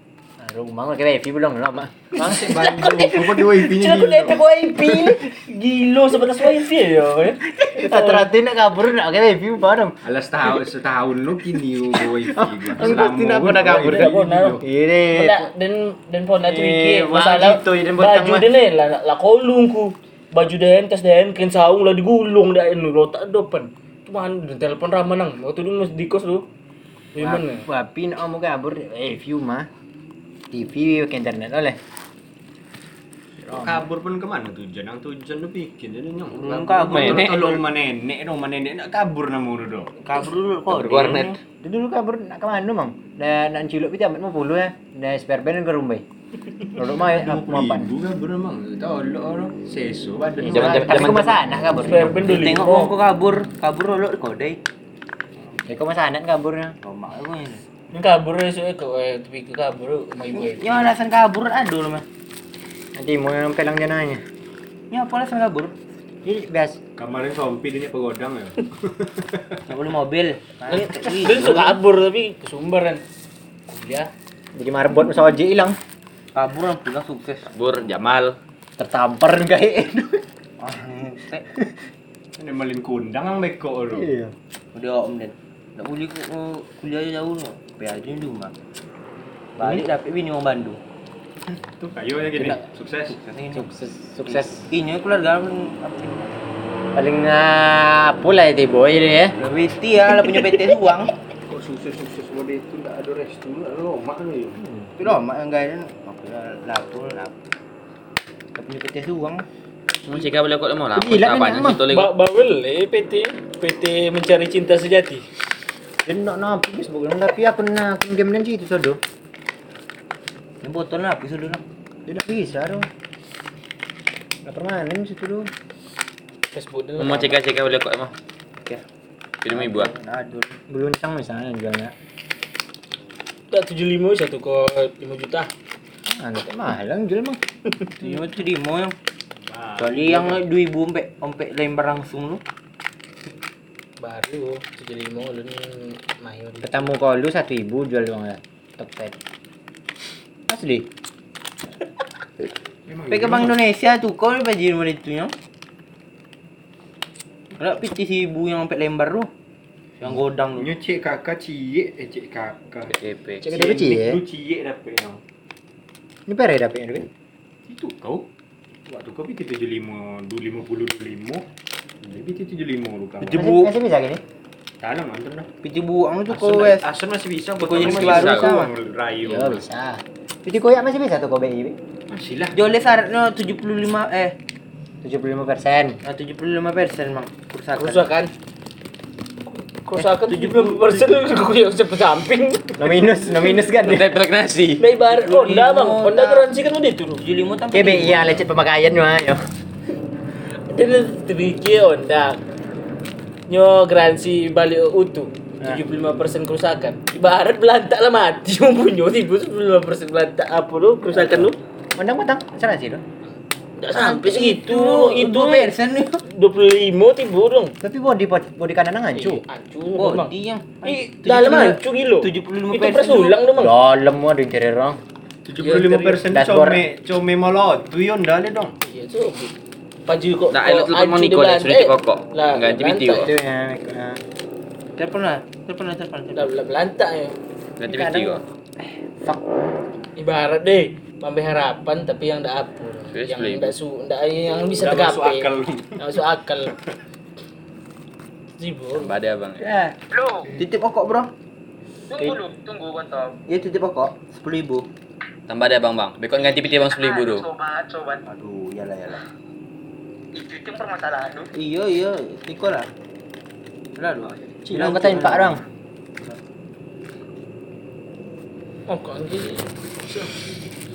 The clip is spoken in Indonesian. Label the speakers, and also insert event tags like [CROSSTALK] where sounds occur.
Speaker 1: Ah, rumah kau wifi belum lah, Mak.
Speaker 2: Masih bantu. Kau dua ipinya
Speaker 3: Cakap letak kau IP ni. Gilo sebatas wifi ya. eh.
Speaker 1: Rata-rata nak kabur nak pakai wifi bareng.
Speaker 2: Alas tahun setahun lu kini wifi [LAUGHS]
Speaker 1: pasti nak pernah kabur.
Speaker 3: Tak pernah.
Speaker 1: Ini.
Speaker 3: Dan dan
Speaker 1: Eh,
Speaker 3: curi
Speaker 1: wah,
Speaker 3: masalah
Speaker 1: dan
Speaker 3: baju ni lah lah kolung ku baju dia tas dia kan saung lah digulung ni lo tak depan cuma dan telepon ramah nang waktu dulu masih di kos tu gimana
Speaker 1: Wapi nak mau kabur wifi mah. TV ke internet oleh.
Speaker 2: Kabur pun ke mana tujuan? Yang tujuan lu bikin jadi nyong.
Speaker 4: Kabur.
Speaker 2: Nenek kalau rumah nenek, rumah nenek nak kabur nama lu dong.
Speaker 4: Kabur dulu kok.
Speaker 5: Kabur ke warnet.
Speaker 1: Dulu kabur nak ke mana, Mang? Dah nak ciluk piti amat mau puluh ya. Dah spare band ke rumah. Lalu mah apa mapan.
Speaker 2: Ibu kabur emang. Tahu lu orang sesu badan.
Speaker 5: Zaman-
Speaker 1: Tapi
Speaker 5: zaman-
Speaker 1: kau masa anak kabur.
Speaker 4: Tengok mau kau kabur, kabur lo kodai.
Speaker 1: Ya kau masa anak kaburnya.
Speaker 4: Romak aku ini.
Speaker 3: ini kabur esok eh kau eh tapi ke kabur rumah ibu eh
Speaker 4: Ya alasan kabur ada dulu mah.
Speaker 1: Nanti mau yang pelang jananya.
Speaker 4: Ya apa alasan kabur?
Speaker 1: Jadi biasa.
Speaker 2: Kemarin sompi dia pegodang ya. [LAUGHS]
Speaker 4: Nggak boleh mobil.
Speaker 3: dia suka kabur tapi kesumber kan kuliah
Speaker 1: Jadi marbot masa ojek hilang.
Speaker 4: Kabur yang pulang sukses.
Speaker 5: Bur Jamal.
Speaker 1: Tertampar kayak.
Speaker 4: Ah, teh.
Speaker 2: Ini malin kundang ang beko lu.
Speaker 1: Iya.
Speaker 4: Udah om den. Nggak boleh ku ku- kuliah jauh no. Biar aja di rumah. Balik dapet bini orang Bandung.
Speaker 2: Tuh kayunya gini.
Speaker 4: Kena.
Speaker 2: Sukses.
Speaker 1: Sukses. Sukses.
Speaker 4: Ini keluarga apa?
Speaker 1: Paling ah, lah itu boy ya.
Speaker 4: BT ya, lah punya PT uang.
Speaker 2: Kok sukses-sukses mode itu enggak ada restu, enggak ada lomak lu ya.
Speaker 4: Itu loh, mak yang lapor, lapor. Lah punya PT uang.
Speaker 5: Mau cakap boleh kok lemah lah.
Speaker 1: Gila kan, emang.
Speaker 3: ba bawel eh PT PT mencari cinta sejati
Speaker 1: Dia nak nampak Facebook lang tapi aku na akun game nan situ sodo.
Speaker 4: Ini botol lah, pisau dulu.
Speaker 1: Dia nak bisa tu. Nak permanen situ tu.
Speaker 3: Facebook dia
Speaker 5: Mau cakap cakap boleh kok lemah.
Speaker 4: Oke.
Speaker 5: Film ibu ah.
Speaker 4: Nah, aduh.
Speaker 1: Beluncang misalnya jualnya.
Speaker 3: Tak 75 satu kok 5 juta
Speaker 1: Ah, nanti mahal lang jual mah.
Speaker 4: Mah tuh demo yang. Kecuali yang 2000 ompek ompek lembar langsung lu.
Speaker 3: baru 75 lu ni mayo di
Speaker 1: Ketemu kau lu satu ibu jual doang ya. Top set. Asli.
Speaker 4: Sampai ke Bank Indonesia tuh kau baju nomor itu yang. Kalau PT si ibu yang ompek lembar lu. Yang godang lu.
Speaker 2: Cik kakak cie eh cik kakak.
Speaker 1: Cik ada kecil ya.
Speaker 2: Lu cie dapet yang.
Speaker 1: Ini pere dapetnya duit.
Speaker 2: Itu kau. Waktu kau PT 75 250 25. Jadi PT 75 lu kawan.
Speaker 4: Itu
Speaker 1: Masih,
Speaker 4: bu-
Speaker 1: masih bisa gini?
Speaker 2: Tanam nonton dah.
Speaker 4: Piti buang lu
Speaker 2: Asun,
Speaker 4: kau wes.
Speaker 2: Asun masih bisa
Speaker 4: Kau
Speaker 2: buat
Speaker 4: jadi
Speaker 2: masih
Speaker 4: baru sama.
Speaker 2: Rayu.
Speaker 1: Ya bisa. Piti koyak masih bisa tuh kau. Bi.
Speaker 2: Masih lah.
Speaker 4: Jole syaratnya 75 eh
Speaker 1: 75 persen.
Speaker 4: ah, 75 persen mang kerusakan.
Speaker 3: Kerusakan. Kerusakan 70 persen aku [LAUGHS] yang cepet samping.
Speaker 1: No minus, no minus kan.
Speaker 5: Telek nasi.
Speaker 3: Nah ibarat Honda bang, Honda garansi kan udah itu.
Speaker 4: 75 tambah.
Speaker 1: Kayak BI yang lecet pemakaian mah yo.
Speaker 3: Dia terpikir Honda. Nyo garansi balik utuh. 75% kerusakan. Ibarat belantak lah mati mau punya tiba 75% belantak apa lu kerusakan lu?
Speaker 1: Undang matang, sana sih lo.
Speaker 3: Enggak sampai segitu. Itu
Speaker 4: persen nih.
Speaker 3: 25 tiba dong.
Speaker 1: Tapi body body kanan hancur.
Speaker 3: Hancur
Speaker 4: Oh,
Speaker 3: bang.
Speaker 4: dia yang
Speaker 3: Ih, dalam hancur gilo.
Speaker 4: 75
Speaker 3: Itu
Speaker 4: persen
Speaker 3: persulang dong bang.
Speaker 1: Dalam ada interior orang.
Speaker 2: 75 persen come come molot. Tu yon dah le dong.
Speaker 3: Iya tuh. Paju kok.
Speaker 5: Nah,
Speaker 3: kok
Speaker 5: elok
Speaker 3: hancur
Speaker 5: dikokok.
Speaker 3: Lah,
Speaker 5: Ganti
Speaker 3: belantak
Speaker 5: video.
Speaker 3: ya.
Speaker 1: Itu ya. eh,
Speaker 4: Telepon lah. Telepon lah, telepon.
Speaker 3: Dah belantak ya.
Speaker 5: Ganti PT kok.
Speaker 1: Fuck.
Speaker 3: Ibarat deh, Mambe harapan tapi yang ndak apa.
Speaker 5: Yes,
Speaker 3: Yang ndak su ndak yang bisa
Speaker 2: Ndak masuk akal.
Speaker 3: Masuk akal. Sibuk.
Speaker 5: Tambah ada bang.
Speaker 4: Ya. Titip pokok, Bro.
Speaker 3: Tunggu dulu, tunggu kontol.
Speaker 4: Ya titip pokok 10.000.
Speaker 5: Tambah ada bang bang. Bekon ganti PT bang sepuluh ribu tuh.
Speaker 3: Sobat, sobat.
Speaker 4: Aduh, yalah yalah.
Speaker 3: Itu itu permasalahan lu.
Speaker 4: Iya, iya, tiko lah. Lalu.
Speaker 1: Cina katain Pak orang.
Speaker 3: Oh, kok gitu.